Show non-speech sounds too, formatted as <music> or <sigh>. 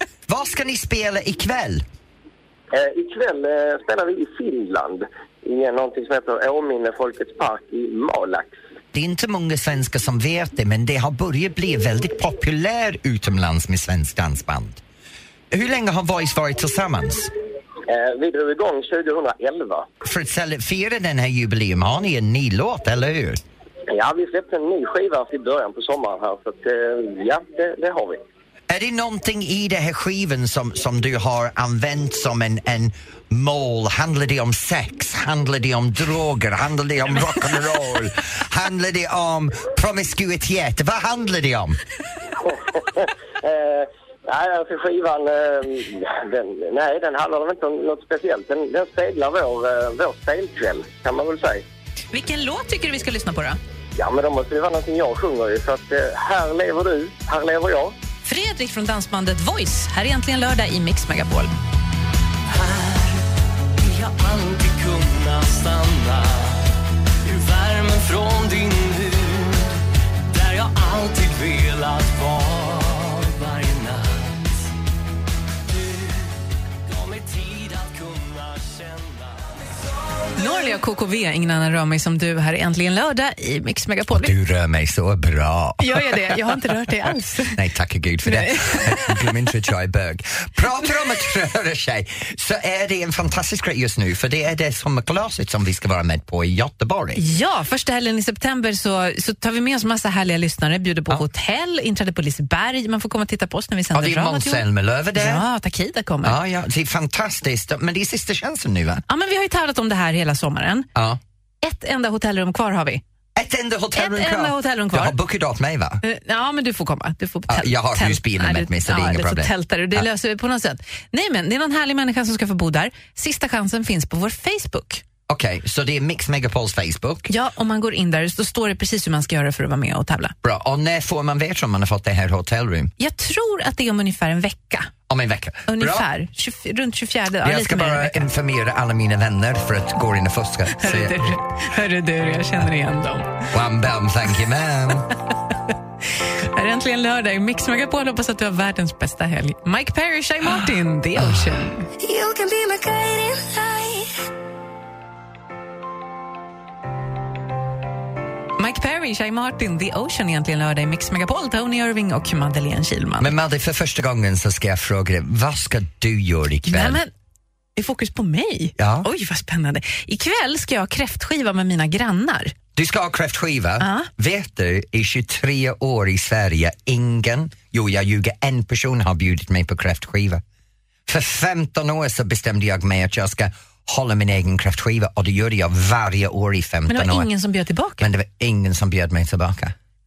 Vad ska ni spela ikväll? Eh, ikväll eh, spelar vi i Finland i eh, någonting som heter Åminne Folkets Park i Malax. Det är inte många svenskar som vet det, men det har börjat bli väldigt populär utomlands med svensk dansband. Hur länge har Voice varit tillsammans? Eh, vi drog igång 2011. För att sälja- fira den här jubileum har ni en ny låt, eller hur? Ja, vi släppte en ny skiva i början på sommaren här så att, eh, ja, det, det har vi. Är det någonting i den här skivan som, som du har använt som en, en mål? Handlar det om sex? Handlar det om droger? Handlar det om rock'n'roll? Handlar det om promiskuitet? Vad handlar det om? Eh, nej, alltså skivan, eh, den, nej, den handlar väl inte om något speciellt. Den, den speglar vår, eh, vår spelkväll, kan man väl säga. Vilken låt tycker du vi ska lyssna på då? Ja, men då måste det vara någonting jag sjunger ju. Så att eh, här lever du, här lever jag. Fredrik från dansbandet Voice. Här är Äntligen lördag i Mix Megapol. Jag aldrig kunna stanna Ur värmen från din hud Där jag alltid velat vara varje natt Du gav mig tid att kunna känna Norli och KKV, ingen annan rör mig som du. Här är Äntligen lördag i Mix Megapol. Du rör mig så bra. Jag gör det. Jag har inte rört dig alls. Nej, tacka gud för det. <laughs> Glöm inte att jag är bög. Pratar om att röra sig så är det en fantastisk grej just nu för det är det sommarkalaset som vi ska vara med på i Göteborg. Ja, första helgen i september så, så tar vi med oss massa härliga lyssnare, bjuder på hotell, inträde på Liseberg. Man får komma och titta på oss när vi Ja, sänder det är radio. Måns Zelmerlöw där. Ja. Ja, Takida kommer. Ja. Ja, det är fantastiskt. Men det är sista chansen nu va? men vi har ju tävlat om det här hela sommaren. Ja. Ett enda hotellrum kvar har vi. Ett enda hotellrum Ett kvar. enda hotellrum Jag kvar. har bokat åt mig va? Eh, Ja, men du får komma. Du får Ja, tält- jag har tält- husbilen Nej, med du- mig, så det är ja, inga du får problem. tälta dig. Det Ja. löser vi på något sätt. Nej, men det är någon härlig människa som ska få bo där. Sista chansen finns på vår Facebook. Okej, så det är Mix Megapols Facebook. Ja, om man går in där så står det precis hur man ska göra för att vara med och tävla. Bra, och när får man veta om man har fått det här hotellrum? Jag tror att det är om ungefär en vecka. Om en vecka. Bra. Ungefär. 24, runt 24. Ja, Jag lite ska mer än en bara vecka. informera alla mina vänner för att gå in och <laughs> fuska. Så Hörru du, jag- hörru du, jag känner igen dem. One bam, thank you ma'am. Här är äntligen lördag i Mix Megapol. Hoppas att du har världens bästa helg. Mike Perry, Shai Martin, The Ocean. Ah. You can be my guiding light. Mike Perry, Shai Martin, The Ocean egentligen lördag i Mix Megapol. Tony Irving och Madeleine Kilman. Men Madde, för första gången så ska jag fråga dig, vad ska du göra Nej, ikväll? men, det är fokus på mig? Ja. Oj, vad spännande. Ikväll ska jag ha kräftskiva med mina grannar. Du ska ha kräftskiva. Ja. Vet du, i 23 år i Sverige, ingen, jo jag ljuger, en person har bjudit mig på kräftskiva. För 15 år så bestämde jag mig att jag ska hålla min egen kräftskiva och det gjorde jag varje år i 15 Men det var år. ingen som bjöd tillbaka. Men det var ingen som bjöd mig tillbaka.